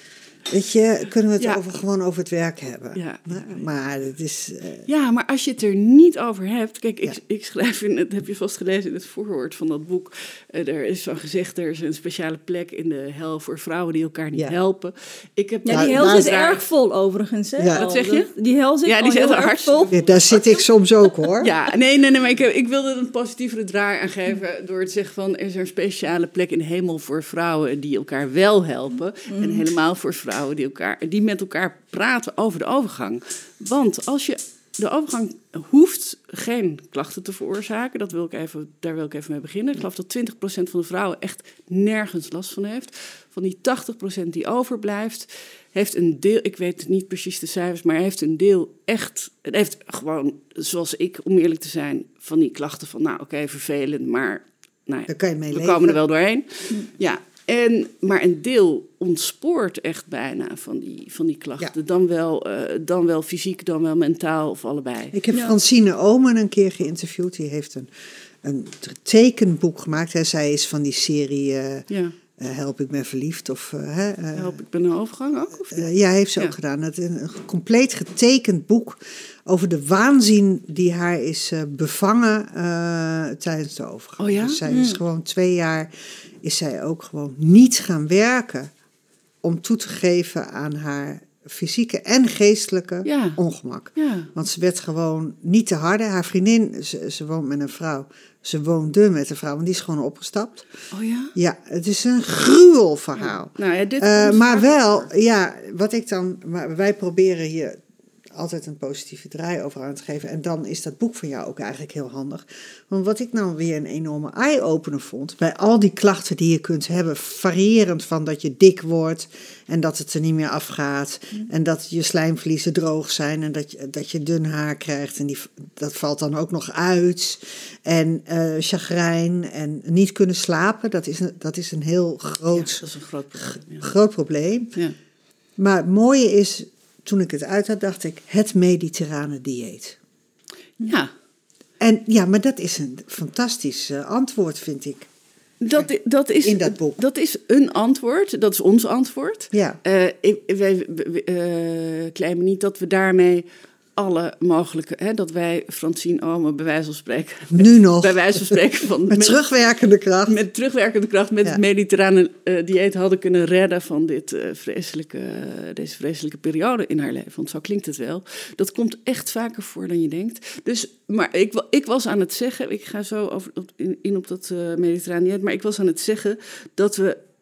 weet je, kunnen we het Ja. over, gewoon over het werk hebben. Ja. Maar, maar het is, eh, Ja, maar als je het er niet over hebt. Kijk, ik, Ja. ik schrijf in, dat heb je vast gelezen in het voorwoord van dat boek. eh, er is van gezegd, er is een speciale plek in de hel voor vrouwen die elkaar niet Ja. helpen. Ik heb Ja, die hel zit is- erg vol overigens. Hè. Wat zeg je? Die hel zit Ja, die zit heel er erg hartstikke vol. ja, daar zit ik soms ook hoor. Ja, nee, nee, nee, maar ik, heb, ik wilde er een positievere draai aan geven door te zeggen van... er is er een speciale plek in de hemel voor vrouwen die elkaar wel helpen. En helemaal voor vrouwen die, elkaar, die met elkaar praten over de overgang. Want als je... De overgang hoeft geen klachten te veroorzaken. Dat wil ik even, daar wil ik even mee beginnen. Ik geloof dat 20% van de vrouwen echt nergens last van heeft. Van die 80% die overblijft, heeft een deel, ik weet niet precies de cijfers, maar heeft een deel echt, het heeft gewoon, zoals ik, om eerlijk te zijn, van die klachten van, nou oké, vervelend, maar nou ja, Daar kan je mee we leven. komen er wel doorheen. Ja, en, maar een deel ontspoort echt bijna van die, van die klachten. Dan, wel, eh, dan wel fysiek, dan wel mentaal of allebei. Ik heb Ja. Francine Omen een keer geïnterviewd. Die heeft een, een tekenboek gemaakt. Hè. Zij is van die serie eh, Ja, eh, Help, ik ben verliefd. Of, hè, help, ik ben een overgang ook. Of? Ja, heeft ze Ja. ook gedaan. Het, een, een compleet getekend boek over de waanzin die haar is eh, bevangen eh, tijdens de overgang. Oh ja? Dus zij is gewoon twee jaar, is zij ook gewoon niet gaan werken om toe te geven aan haar fysieke en geestelijke Ja. ongemak. Ja. Want ze werd gewoon niet te harde. Haar vriendin, ze, ze woont met een vrouw. Ze woonde met een vrouw, want die is gewoon opgestapt. Oh ja? Ja, het is een gruwel verhaal. Nou ja, dit komt maar wel, ja, wat ik dan. Maar wij proberen hier altijd een positieve draai over aan te geven. En dan is dat boek van jou ook eigenlijk heel handig. Want wat ik nou weer een enorme eye-opener vond. Bij al die klachten die je kunt hebben, variërend van dat je dik wordt. en dat het er niet meer afgaat. en dat je slijmvliezen droog zijn. en dat je, dat je dun haar krijgt. en die, dat valt dan ook nog uit. En eh chagrijn en niet kunnen slapen. Dat is een, dat is een heel Ja, groot, dat is een groot probleem. Ja. groot probleem. Ja. Maar het mooie is, toen ik het uit had, dacht ik, het mediterrane dieet. ja. En ja, maar dat is een fantastisch eh, antwoord, vind ik. Dat, dat, is, In dat boek. dat is een antwoord. Dat is ons antwoord. Ja. Ik, wij we- eh, claimen niet dat we daarmee alle mogelijke... Hè, dat wij Francine Omen bij wijze van spreken... Nu nog. Bij wijze van spreken van... Met terugwerkende kracht. met terugwerkende kracht met Ja. het mediterrane eh, dieet hadden kunnen redden van dit, eh, vreselijke, deze vreselijke periode in haar leven. Want zo klinkt het wel. Dat komt echt vaker voor dan je denkt. Dus, maar ik, ik was aan het zeggen, ik ga zo over, in, in op dat eh mediterrane dieet, maar ik was aan het zeggen dat we